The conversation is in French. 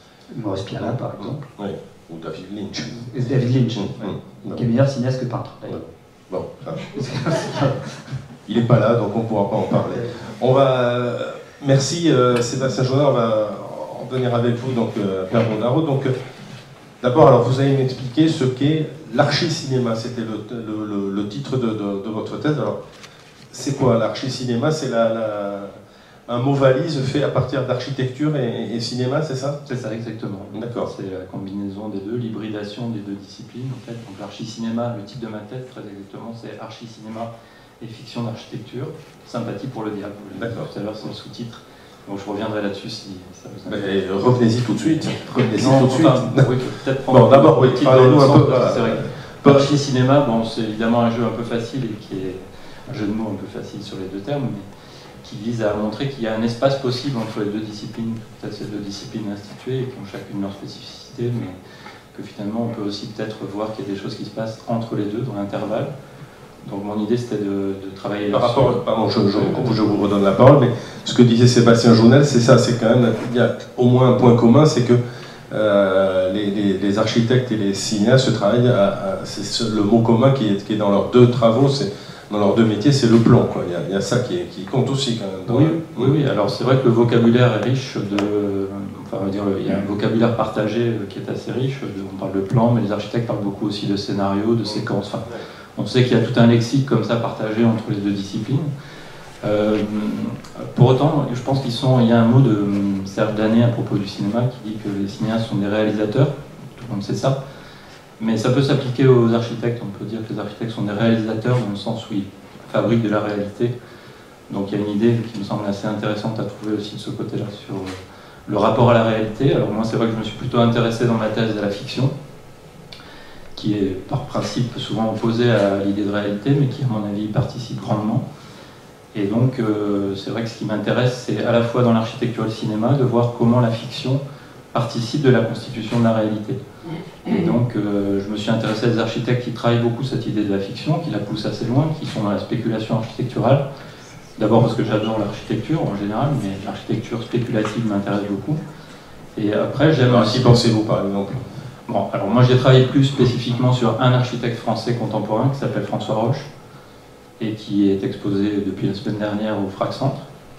Maurice Pialat, par exemple. Oui, ou David Lynch. David Lynch, mm, qui est meilleur cinéaste que peintre. Bon, il n'est pas là, donc on ne pourra pas en parler. On va... Merci euh, Sébastien Jonard, on va en venir avec vous, donc euh, Pierre Bondaro. Donc, euh, d'abord, alors vous allez m'expliquer ce qu'est l'archi-cinéma. C'était le, titre de, de, votre thèse. Alors, c'est quoi l'archi-cinéma C'est la un mot valise fait à partir d'architecture et, cinéma, c'est ça? C'est ça, exactement. D'accord. C'est la combinaison des deux, l'hybridation des deux disciplines, en fait. Donc l'archi-cinéma, le titre de ma thèse, très exactement, c'est archi-cinéma et fiction d'architecture, sympathie pour le diable. D'accord. Tout à l'heure, c'est le sous-titre. Donc je reviendrai là-dessus si ça vous intéresse. Revenez-y tout de suite. Revenez-y tout de suite. oui, peut-être prendre bon, d'abord, oui, parlez-nous un peu. C'est vrai. Archi-cinéma, bon, c'est évidemment un jeu un peu facile et qui est un jeu de mots un peu facile sur les deux termes, mais qui vise à montrer qu'il y a un espace possible entre les deux disciplines, peut-être ces deux disciplines instituées et qui ont chacune leur spécificité, mais que finalement on peut aussi peut-être voir qu'il y a des choses qui se passent entre les deux dans l'intervalle. Donc mon idée c'était de, travailler Par rapport, pardon, je, je, vous redonne la parole, mais ce que disait Sébastien Journel, c'est ça, c'est quand même, il y a au moins un point commun, c'est que euh, les, architectes et les cinéastes se travaillent, à, c'est le mot commun qui est, qui est dans leurs deux travaux, c'est dans leurs deux métiers, c'est le plan. Quoi. Il, y a, ça qui, compte aussi quand même. oui, oui, oui, alors c'est vrai que le vocabulaire est riche de. Enfin, dire, il y a un vocabulaire partagé qui est assez riche. on parle de plan, mais les architectes parlent beaucoup aussi de scénario, de séquences. Enfin, on sait qu'il y a tout un lexique comme ça partagé entre les deux disciplines. Euh, pour autant, je pense qu'il il y a un mot de Serge Danet à propos du cinéma qui dit que les cinéastes sont des réalisateurs. Tout le monde sait ça. Mais ça peut s'appliquer aux architectes. On peut dire que les architectes sont des réalisateurs dans le sens où ils fabriquent de la réalité. Donc il y a une idée qui me semble assez intéressante à trouver aussi de ce côté-là sur euh, le rapport à la réalité. Alors moi c'est vrai que je me suis plutôt intéressé dans ma thèse à la fiction, qui est par principe souvent opposée à l'idée de réalité, mais qui à mon avis participe grandement. Et donc euh, c'est vrai que ce qui m'intéresse, c'est à la fois dans l'architecture et le cinéma, de voir comment la fiction participe de la constitution de la réalité. Et donc, euh, je me suis intéressé à des architectes qui travaillent beaucoup cette idée de la fiction, qui la poussent assez loin, qui sont dans la spéculation architecturale. D'abord parce que j'adore l'architecture en général, mais l'architecture spéculative m'intéresse beaucoup. Et après, j'aime aussi. pensez-vous par exemple? Bon, alors moi j'ai travaillé plus spécifiquement sur un architecte français contemporain qui s'appelle François Roche et qui est exposé depuis la semaine dernière au Frac Centre